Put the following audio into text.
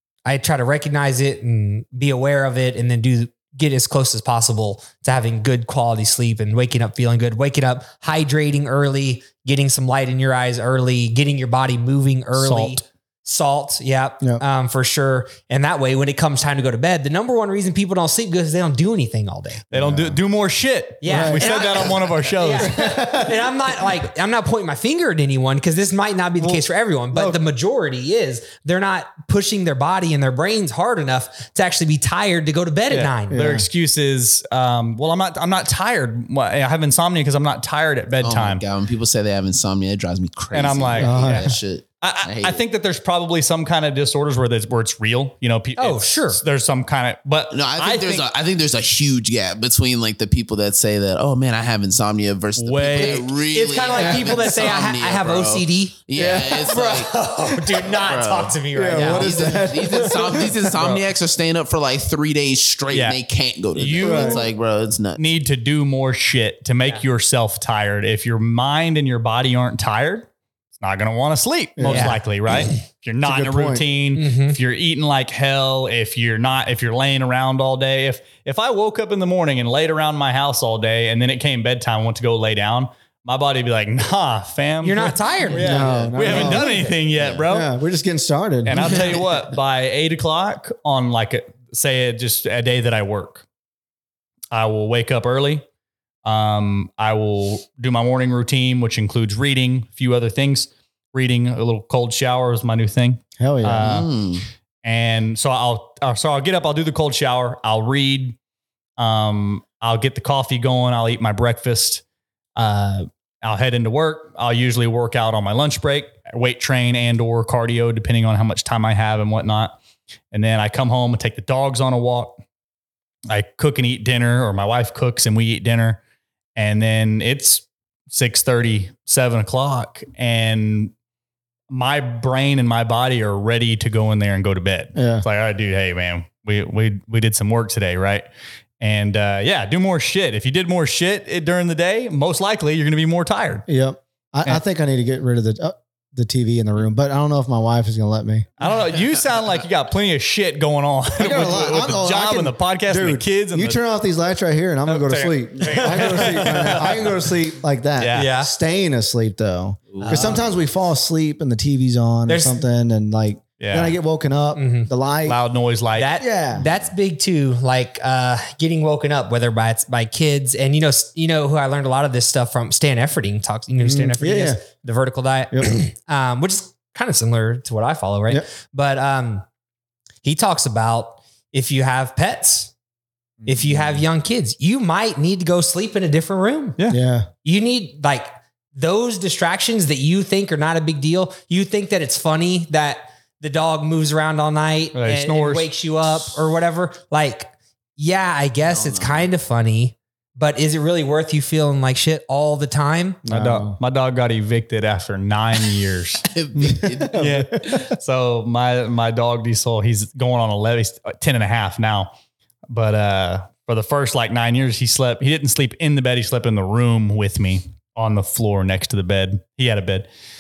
i try to recognize it and be aware of it and then do get as close as possible to having good quality sleep and waking up feeling good waking up hydrating early getting some light in your eyes early getting your body moving early Salt. Salt, yeah, Yep. um, for sure. And that way, when it comes time to go to bed, the number one reason people don't sleep is because they don't do anything all day. They don't do do more shit. Yeah. we Right. said that on one of our shows. Yeah. and I'm not like I'm not pointing my finger at anyone because this might not be the case for everyone, but no. the majority is they're not pushing their body and their brains hard enough to actually be tired to go to bed at Yeah. nine. Their excuse is, um, well, I'm not, I'm not tired. Well, I have insomnia because I'm not tired at Oh my bedtime. God, when people say they have insomnia, it drives me crazy. And I'm like, I hate God. that shit. I I, hate I, I think that there's probably some kind of disorders where there's, where it's real. You know, pe- Oh, it's- sure. There's some kind of, but No, I think there's a I think there's a huge gap between like the people that say that, oh man, I have insomnia versus the Way- people that really it's kind of like have people that say I, ha- I insomnia, have bro. OCD. Yeah, it's like do not Bro. talk to me right Yeah, now. what is- these, these, insom- these insomniacs are staying up for like three days straight Yeah. and they can't go to You- bed. It's like, bro, it's nuts. need to do more shit to make yourself tired. If your mind and your body aren't tired, it's not going to want to sleep, most Yeah. likely, right? If you're not in good a point. routine, Mhm. if you're eating like hell, if you're not, if you're laying around all day, if if I woke up in the morning and laid around my house all day, and then it came bedtime, and went to go lay down, my body'd be like, Nah, fam, You're not tired. Yeah. No, not we at haven't all. done anything yet, bro. Yeah, we're just getting started. And I'll tell you what, by eight o'clock on like a, say it just a day that I work, I will wake up early. Um, I will do my morning routine, which includes reading, a few other things. Reading a little cold shower is my new thing. Hell yeah. Uh, Mm. and so I'll uh, so I'll get up, I'll do the cold shower, I'll read, um, I'll get the coffee going, I'll eat my breakfast, uh, I'll head into work. I'll usually work out on my lunch break, weight train and or cardio, depending on how much time I have and whatnot. And then I come home and take the dogs on a walk. I cook and eat dinner, or my wife cooks and we eat dinner. And then it's 6 7 o'clock. And my brain and my body are ready to go in there and go to bed. yeah. It's like, all right, dude, hey man, we we we did some work today, right? And uh, yeah, do more shit. If you did more shit it- during the day, most likely you're gonna be more tired. Yep. I, Yeah. I think I need to get rid of the uh, the TV in the room, but I don't know if my wife is going to let me. I don't know. You sound like you got plenty of shit going on with, got a lot. with I'm- the oh, I job can- and the podcast and the Dude, kids. And You the, turn off these lights right here, and I'm gonna No, go to take- sleep. take- I can go to sleep. right now. I can go to sleep like that. Yeah. Uh, Yeah. Staying asleep though, Ooh. because sometimes we fall asleep and the TV's on There's- or something, and like then I yeah, Mm. get woken up. Mhm. The light. loud noise like That Yeah. that's big too. Like uh, getting woken up, whether by it's by kids, and you know, s- you know who I learned a lot of this stuff from. Stan Efferding talks. You know, who Stan Mm, Efferding yeah, is yeah. the vertical diet, Yep. um, which is kind of similar to what I follow, right? Yep. But um, he talks about if you have pets, if you Mm. have young kids, you might need to go sleep in a different room. yeah. You need like those distractions that you think are not a big deal. You think that it's funny that the dog moves around all night Or they and, and snores. wakes you up or whatever. Like, yeah, I guess No, it's no. kind of funny, but is it really worth you feeling like shit all the time? my No. dog. My dog got evicted after nine years. yeah. So my my dog Diesel, he's going on 11, he's 10 and a half now. But uh for the first like 9 years he slept he didn't sleep in the bed, he slept in the room with me on the floor next to the bed. He had a bed.